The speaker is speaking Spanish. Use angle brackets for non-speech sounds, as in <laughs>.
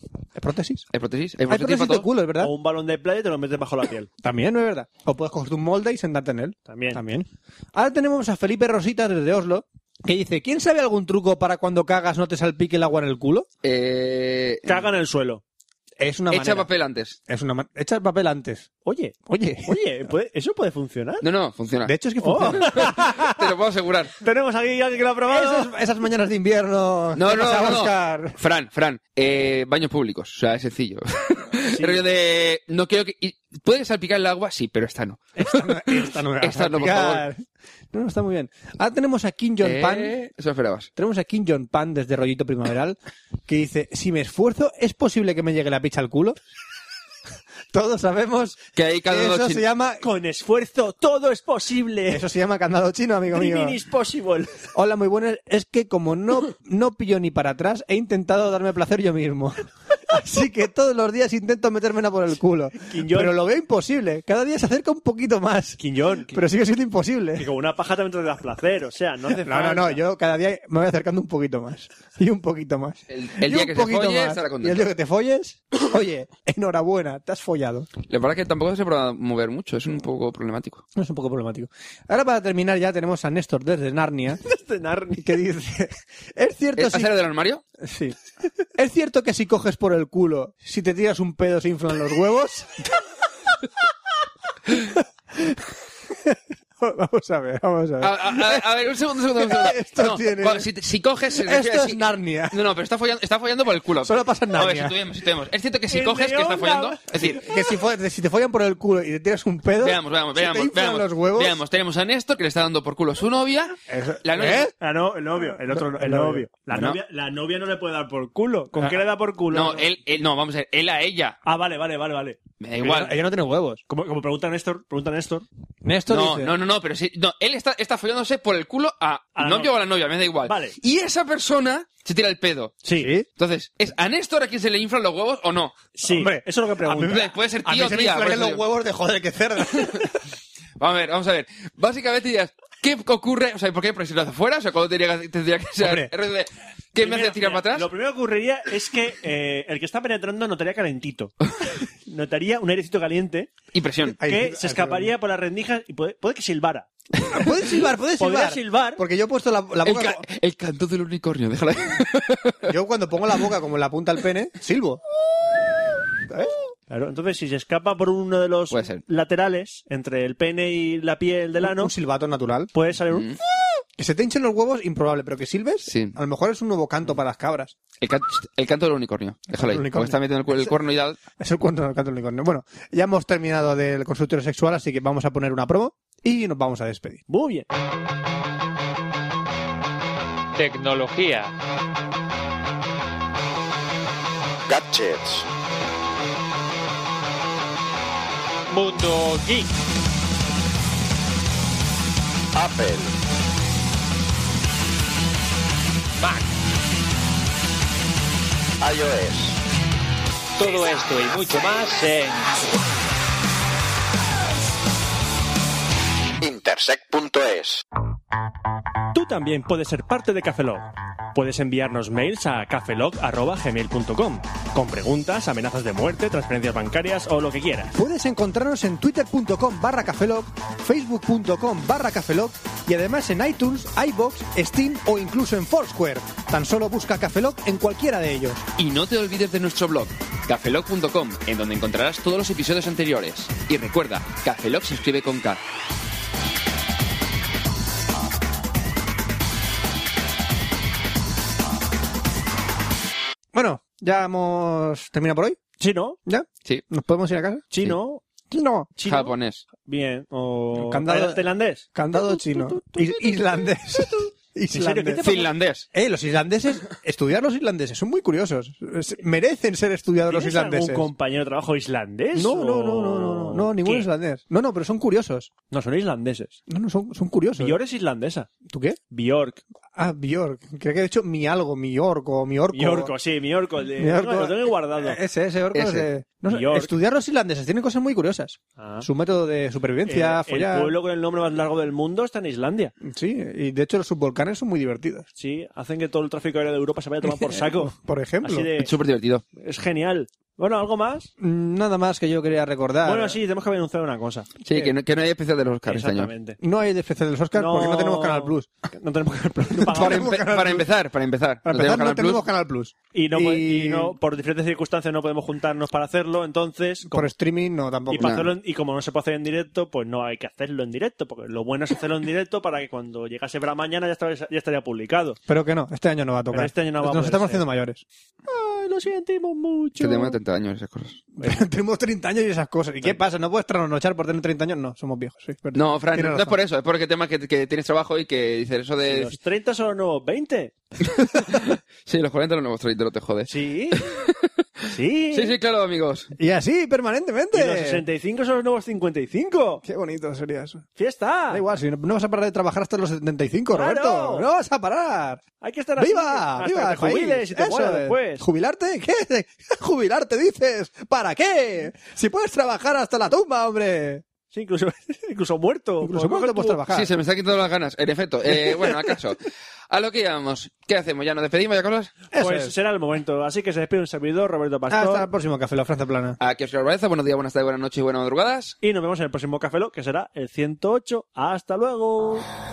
¿Es prótesis? Hay prótesis, hay Hay prótesis para prótesis de todo. culo, es verdad. O un balón de playa y te lo metes bajo la <coughs> piel. También, no es verdad. O puedes cogerte un molde y sentarte en él. También. También. Ahora tenemos a Felipe Rosita desde Oslo, que dice, ¿quién sabe algún truco para cuando cagas no te salpique el agua en el culo? Eh, Caga en el suelo. Es una echa manera. papel antes. Es una ma- Echa el papel antes. <laughs> Oye, Oye. oye, ¿puede- ¿eso puede funcionar? No, no, funciona. De hecho, es que Oh. funciona. Te lo puedo asegurar. Tenemos aquí alguien que lo ha probado. Esas, esas mañanas de invierno. No, que no, pasa no, no. Oscar. Fran, Fran, eh, baños públicos, o sea, <laughs> es sencillo. Rollo de, no quiero que, y- puede salpicar el agua, sí, pero esta no. Esta no, esta no me vas Esta a no, por salpicar. No, no, está muy bien. Ahora tenemos a Kim Jong Eh, Pan. Eso esperabas. Tenemos a Kim Jong Pan desde Rollito Primaveral que dice, si me esfuerzo, ¿es posible que me llegue la picha al culo? <laughs> Todos sabemos Que ahí cada que uno eso chin- se llama Con esfuerzo, todo es <laughs> posible. eso se llama candado chino, amigo mío. Dreaming is possible. Hola, muy buenas. Es que como no, no pillo ni para atrás, he intentado darme placer yo mismo. <laughs> Así que todos los días intento metérmela por el culo. Kim Jong. Pero lo veo imposible. Cada día se acerca un poquito más. Quiñón, que- Pero sigue siendo que imposible. con una paja también te das placer, o sea, no hace No, no, falta. no. Yo cada día me voy acercando un poquito más. <laughs> Y un poquito más. El, el Y día un que se poquito folle, más. estará Y el contento. día que te folles, <coughs> oye, enhorabuena, te has follado. La verdad es que tampoco se puede mover mucho, es un poco problemático. No es un poco problemático. Ahora para terminar ya tenemos a Néstor desde Narnia Este Narnia. que dice, es cierto ¿Es si... Eh, hacer del armario? sí. ¿Es cierto que si coges por el culo, si te tiras un pedo se inflan los <laughs> huevos? <laughs> vamos a ver, vamos a ver. A, a- a- a ver, un segundo, un segundo. un segundo. <laughs> Esto No, tiene- cuando- si, si coges. se refiere Esto así- es Narnia. No, no, pero está follando, está follando por el culo. Solo pasa en A ver, Narnia. si tuvimos, si tuvimos. Es cierto que si El coges que está león follando. la- <laughs> Es decir, Que si, fue- si te follan por el culo y te tiras un pedo, veamos, veamos, se te veamos. inflan Veamos, los huevos. veamos, tenemos a Néstor que le está dando por culo a su novia. La novia. ¿Eh? Ah, no, el novio, el otro, no- el El novio. Ah, novio. La, Bueno. novia, la novia no le puede dar por culo. ¿Con qué le da por culo? No, él, él- no, vamos a ver, él a ella. Ah, vale, vale, vale, vale. Me da igual. Ella, ella no tiene huevos. Como, como pregunta Néstor, pregunta Néstor. Néstor No, dice, Ah, no, no, no, pero sí. No, él está, está follándose por el culo a, A la novio novia. o a la novia, me da igual. Vale. Y esa persona se tira el pedo. Sí, sí. Entonces, ¿es a Néstor a quien se le inflan los huevos o no? Hombre, eso es lo que a mí pregunta. me- Puede ser a mí tío o se me tía, por inflarían eso los digo. huevos de joder, qué <laughs> cerda. Vamos a ver, vamos a ver. Básicamente dirás, ¿qué ocurre? O sea, ¿por qué? Porque si lo haces fuera, o sea, ¿cuándo tendría que, tendría que ser? Hombre. RD? ¿Qué me hace Primero, tirar mira, para atrás? Lo primero que ocurriría es que eh, el que está penetrando notaría <laughs> calentito. notaría un airecito caliente Impresión. Ay, que ay, se escaparía por las rendijas y puede, puede que silbara. Puedes silbar, puedes Podría silbar. silbar. Porque yo he puesto la, la El, boca. ca- el canto del unicornio, déjala. Yo cuando pongo la boca como en la punta al pene, silbo. ¿Sabes? Claro, entonces si se escapa por uno de los Puede ser. laterales, entre el pene y la piel del ano, Un silbato natural. puede salir un... Que se te hinchen los huevos, improbable, pero que silbes, Sí. a lo mejor es un nuevo canto para las cabras. <laughs> <laughs> El, can- el canto del unicornio, déjalo ahí. El unicornio. Porque está metiendo el, cu- el cuerno y tal. Es el cuento del canto del unicornio. Bueno, ya hemos terminado del consultorio sexual, así que vamos a poner una promo y nos vamos a despedir. Muy bien. Tecnología. Gadgets. Mundo Geek. Apple. Mac. iOS. Todo esto y mucho más en Intersect.es. Tú también puedes ser parte de Cafelog. Puedes enviarnos mails a cafelog.gmail.com con preguntas, amenazas de muerte, transferencias bancarias o lo que quieras. Puedes encontrarnos en twitter.com barra cafelog, facebook.com barra cafelog y además en iTunes, iBox, Steam o incluso en Foursquare. Tan solo busca cafelog en cualquiera de ellos. Y no te olvides de nuestro blog, cafelog.com, en donde encontrarás todos los episodios anteriores. Y recuerda, Cafelog se escribe con K. Ya hemos terminado por hoy. ¿Chino? ¿Ya? Sí. ¿Nos podemos ir a casa? ¿Chino? Chino. ¿Chino? Japonés. Bien. ¿O Candado- tailandés? Candado chino. Is- Islandés. Islandés. Finlandés. Eh, los islandeses, estudiar los islandeses, son muy curiosos. Es- Merecen ser estudiados los ¿Tienes islandeses. algún compañero de trabajo islandés? No, no, o- no, no, no, no, no, ningún ¿Qué? islandés. No, no, pero son curiosos. No, son islandeses. No, no, son, son curiosos. Bjork es islandesa. ¿Tú qué? Bjork. Ah, Bjork. Creo que he dicho mi algo, mi orco, mi orco. Bjorko, sí, Bjorko. el de- Mi orco. No, lo tengo guardado. Ese, ese orco es Ese. de- no sé, Bjork. estudiar los islandeses, tienen cosas muy curiosas. Ah. Su método de supervivencia, Eh, follar. El pueblo con el nombre más largo del mundo está en Islandia. Sí, y de hecho los subvolcanes son muy divertidos. Sí, hacen que todo el tráfico aéreo de Europa se vaya a tomar <laughs> por saco. Por ejemplo. Oh, Así de- Es súper divertido. Es genial. Bueno, ¿algo más? Nada más que yo quería recordar. Bueno, sí, tenemos que denunciar una cosa. Sí, que no, que no hay especial de los Oscars este año. Exactamente. No hay especial de los Oscars porque no tenemos Canal Plus. No tenemos Canal <laughs> Plus. No pagamos. Para, empe- para empezar, para empezar. Para No empezar, tenemos no Canal Plus. tenemos Canal Plus. y, no, po- y- y no- por diferentes circunstancias no podemos juntarnos para hacerlo, entonces... Por streaming no, tampoco. Y, para hacerlo en- y como no se puede hacer en directo, pues no hay que hacerlo en directo, porque lo bueno es hacerlo en directo para que cuando llegase para mañana ya estaría, ya estaría publicado. Pero que no, este año no va a tocar. Pero este año no va a Nos poder estamos ser. haciendo mayores. Ay, lo sentimos mucho. Que tenemos 30 años, esas cosas. <laughs> Tenemos 30 años y esas cosas. ¿Y qué pasa? ¿No puedes trasnochar por tener 30 años? No, somos viejos. sí, es verdad. No, Fran, Tienes no es razón. por eso, es porque el tema que, que tienes trabajo y que dices eso de. Los 30 son los nuevos 20. Sí, los 40 los nuevos 30 no te jodes. <laughs> Sí. sí. Sí, sí, claro, amigos. Y así, Y los permanentemente. 65 son los nuevos 55. Qué bonito sería eso. ¡Fiesta! Da igual, si no, no vas a parar de trabajar hasta los 75, Ah. ¡Claro! Roberto. No vas a parar. Hay que estar así ¡Viva! hasta ¡Viva! que el te jubiles país! y te Eso mueras es. después. ¿Jubilarte? ¿Qué? <laughs> ¿Jubilarte dices? ¿Para qué? Si puedes trabajar hasta la tumba, hombre. Sí, incluso, <laughs> incluso muerto. Pues, Incluso Por cuando coger puedes tu- trabajar. Sí, se me está quitando las ganas. En efecto, eh, bueno, acaso. A lo que íbamos. ¿Qué hacemos? ¿Ya nos despedimos? ¿Ya cosas? Eso Pues es. será el momento. Así que se despide un servidor, Roberto Pastor. Hasta el próximo café, la Franza plana. Aquí Oscar Baeza. Buenos días, buenas tardes, buenas noches y buenas madrugadas. Y nos vemos en el próximo Café Lock, que será el 108. ¡Hasta luego!